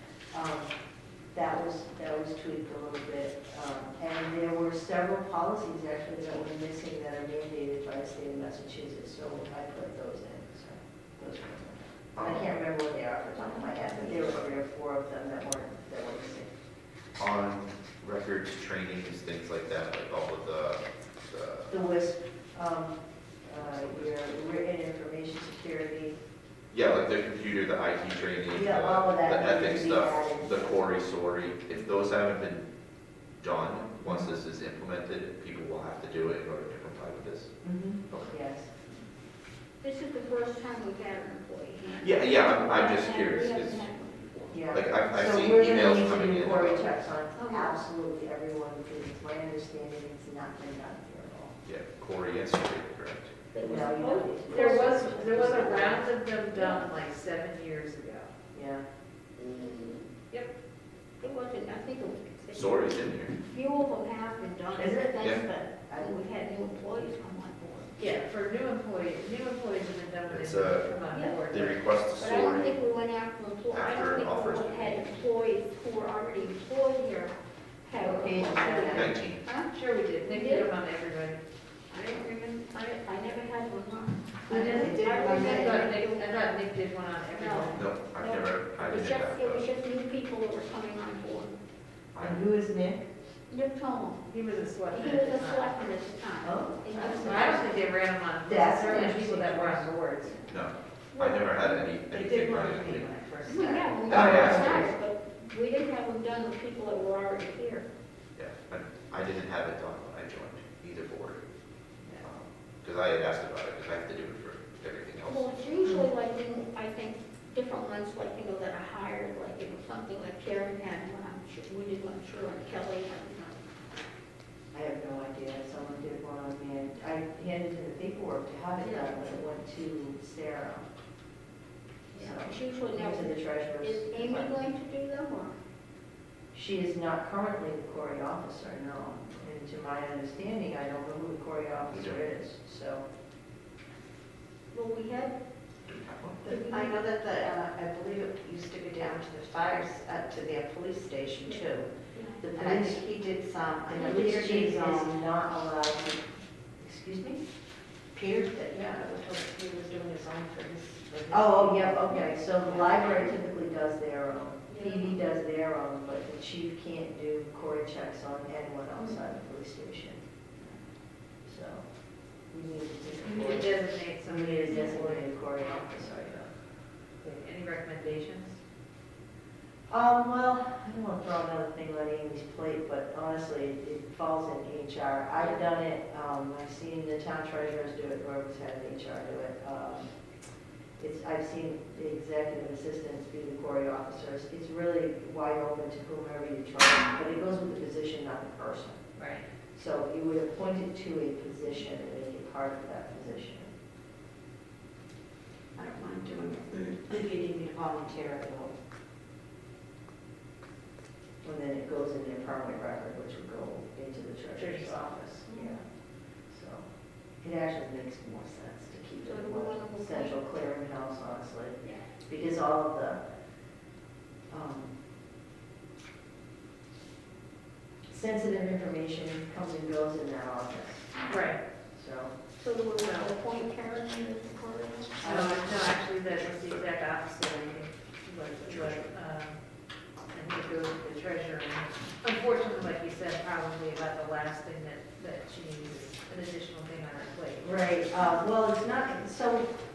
um, that was, that was tweaked a little bit. Um, And there were several policies actually that were missing that are mandated by the state of Massachusetts, so I put those in, so those were. I can't remember what they are off the top of my head, but there were three or four of them that weren't, that were missing. on records, trainings, things like that, like all of the, the, The WISP, um, uh, your written information security, yeah, like the computer, the IT training, Yeah, all the of that the needs to ethics be stuff, added. the Corey, sorry, if those haven't been done, once this is implemented, people will have to do it in order to comply with this. Okay. yes. This is the first time we've had an employee. Yeah, yeah, I'm, I'm just curious, We haven't it's- had one before. Yeah. like, I've, I've So seen we're gonna need to emails coming do in query about, checks Oh, on yeah. absolutely everyone, because it's my understanding it's not been done here at all. yeah, Corey and Sorry, correct? There was, No, you don't. there was, there was a round of them done like seven years ago. Yeah, It wasn't, I think it was. Sorry's in here. Few of them have been done. Is it? That's- I But we had new employees come on board. Yeah, for new employees, new employees have been done when they It's, first uh, come yeah. on board. They request a But I don't Sorry, think we went after employees. I After don't think offers we were had made. employees who were already employed here. have- Okay, is that- nineteen, Huh? I'm sure we did, they did them on everybody. I didn't remember, I, I never had one on. I know they did, I I thought remember. Nick, I thought Nick did one on everyone. no, I've never, I It was didn't just, have it was those. just new people that were coming on board. And I'm, who is Nick? Nick Tone, He was a he selectman was at the a time. selectman at the time. Oh. And he was So I don't a- think they ran them on, That's certainly interesting. people that were on boards. no, I never had any, They did anything one running. on me when I first We started. got, we That I got asked started, but we didn't have them done with people that were already here. Yeah, I, I didn't have it done when I joined either board, because I had asked about it, because I have to do it for everything else. Well, it's usually like, in- I think, different ones, like, you know, that are hired, like, you know, something like Karen had one, I'm sure, we did one, sure, and Kelly had one. I have no idea, someone did one on me, and I handed in the paperwork to have it done, but it went to Sarah. So It's To usually never, the treasurer's. is Amy department. going to do them, or? She is not currently the Cory officer, no. And to my understanding, I don't know who the Cory officer is, so. Well, we had, Do we have one? did we I know that the, uh, I believe it used to go down to the fires, uh, to the police station too. The And I police, think he did some, I the know Peter police chief did is some. not allowed to, excuse me? Peter, did- yeah, I was told he was doing his own for his. for his- Oh, oh, yeah, okay, so the library typically does their own, PD does their own, but the chief can't do core checks on anyone outside the police station. So, we need You to do, need to somebody designate somebody is as employee. designated core officer, yeah. Any recommendations? Um, well, I don't want to throw another thing on Amy's plate, but honestly, it it falls in HR. I've done it, um, I've seen the town treasurers do it, whoever's had an HR do it. Um, It's, I've seen the executive assistants be the query officers. It's really wide open to whomever you try, but it goes with the position, not the person. Right. So you would appoint it to a position and make it part of that position. I don't mind doing it. If you need me to volunteer, I will. And then it goes in their permanent record, which would go into the treasurer's Treasurer's office. office. Yeah. So it actually makes more sense to keep it So do we one wanna move central clearinghouse, honestly, Yeah. because all of the, um, sensitive information comes and goes in that office, Right. so. So do we want to appoint Karen to the court? No, Um, no, actually, that was the exact opposite, I think, what, what, um, and to go with the treasurer. And Unfortunately, like you said, probably about the last thing that, that she needs is an additional thing on her plate. Right, uh, well, it's not, so